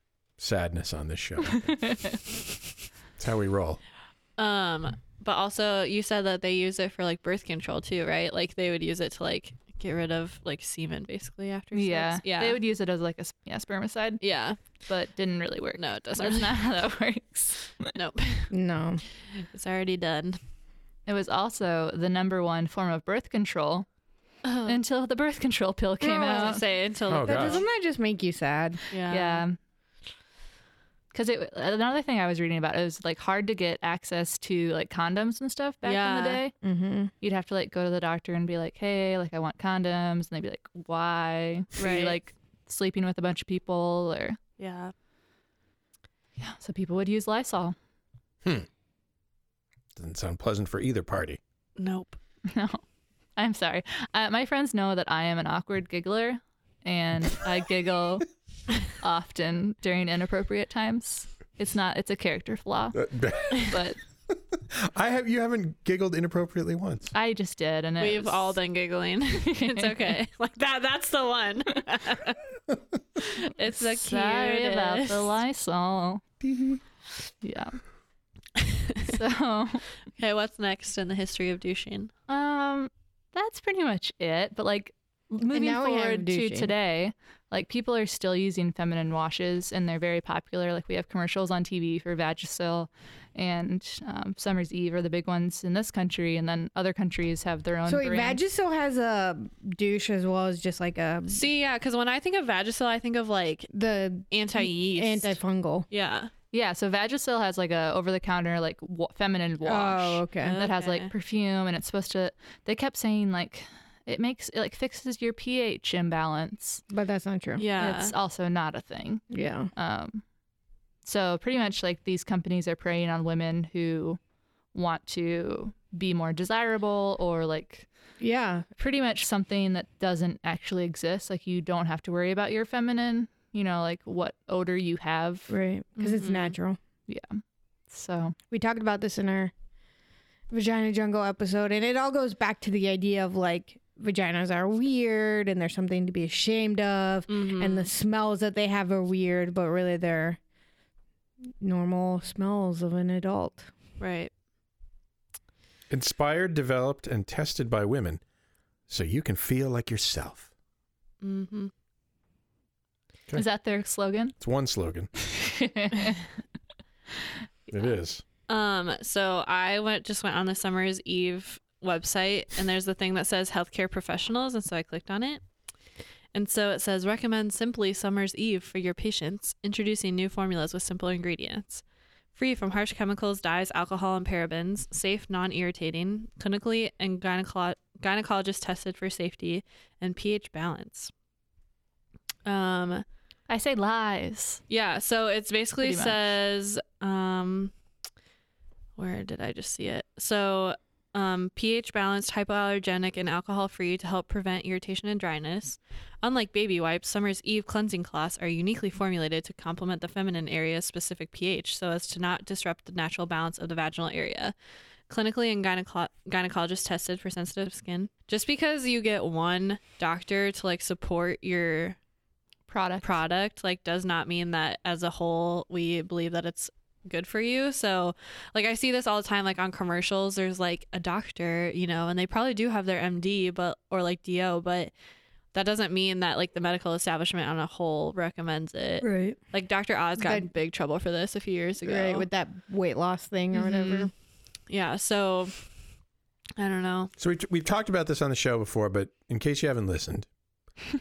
sadness on this show. That's how we roll. Um. But also, you said that they use it for like birth control too, right? Like they would use it to like get rid of like semen, basically after. Sex. Yeah. Yeah. They would use it as like a s- yeah, spermicide, Yeah. but didn't really work. No, it doesn't. That's not how that works. Nope. No. it's already done. It was also the number one form of birth control Oh. until the birth control pill came I was out. gonna say until. Oh, That gosh. doesn't that just make you sad? Yeah. yeah because it another thing i was reading about it was like hard to get access to like condoms and stuff back in the Yeah. day Mm-hmm. you'd have to like go to the doctor and be like hey like i want condoms and they'd be like why Were you, Right. like sleeping with a bunch of people or Yeah. yeah so people would use lysol Doesn't sound pleasant for either party. Nope. no i'm sorry uh, my friends know that i am an awkward giggler and i giggle often during inappropriate times it's not it's a character flaw but I have you haven't giggled inappropriately once. I just did, and it We've was- all been giggling. it's okay. Like that. That's the one. it's the Sorry about cutest. the Lysol. yeah. so, Okay, what's next in the history of douching? um, that's pretty much it. But like moving now we have forward to douching. today, like people are still using feminine washes, and they're very popular. Like we have commercials on TV for Vagisil and um, Summer's Eve are the big ones in this country, and then other countries have their own. So wait, brand. Vagisil has a douche as well as just like a See, yeah, because when I think of Vagisil, I think of like the anti yeast. antifungal. yeah. yeah. So Vagisil has like a over-the-counter like wa- feminine wash. Oh, okay. that has Okay. like perfume and it's supposed to they kept saying like it makes it like fixes your pH imbalance. But that's not true. Yeah. It's also not a thing. Yeah. Um so pretty much like these companies are preying on women who want to be more desirable or like Yeah. pretty much something that doesn't actually exist. Like you don't have to worry about your feminine, you know, like what odor you have. Right. Because it's Mhm. natural. So We talked about this in our vagina jungle episode, and it all goes back to the idea of like vaginas are weird and there's something to be ashamed of, Mm-hmm. and the smells that they have are weird, but really they're normal smells of an adult. right. Inspired, developed, and tested by women, so you can feel like yourself. Mm-hmm. Okay. Is that their slogan? It's one slogan. It is. Um, so I went just went on the Summer's Eve website and there's the thing that says healthcare professionals and so I clicked on it. And so it says recommend Simply Summer's Eve for your patients, introducing new formulas with simple ingredients. Free from harsh chemicals, dyes, alcohol, and parabens, safe, non irritating, clinically and gynecolo- gynecologist tested for safety and pH balance. Um, I say lies. yeah, so it's basically Pretty much. says um where did I just see it? So um, pH balanced, hypoallergenic, and alcohol free to help prevent irritation and dryness. Unlike baby wipes, Summer's Eve cleansing cloths are uniquely formulated to complement the feminine area's specific pH so as to not disrupt the natural balance of the vaginal area. Clinically and gyneco- gynecologist tested for sensitive skin. Just because you get one doctor to like support your Product. product like does not mean that as a whole we believe that it's good for you so like i see this all the time like on commercials there's like a doctor you know and they probably do have their md but or like do but that doesn't mean that like the medical establishment on a whole recommends it Right. like dr oz got in But- big trouble for this a few years ago Mm-hmm. Right. With that weight loss thing or whatever. yeah so i don't know So we, we've talked about this on the show before, but in case you haven't listened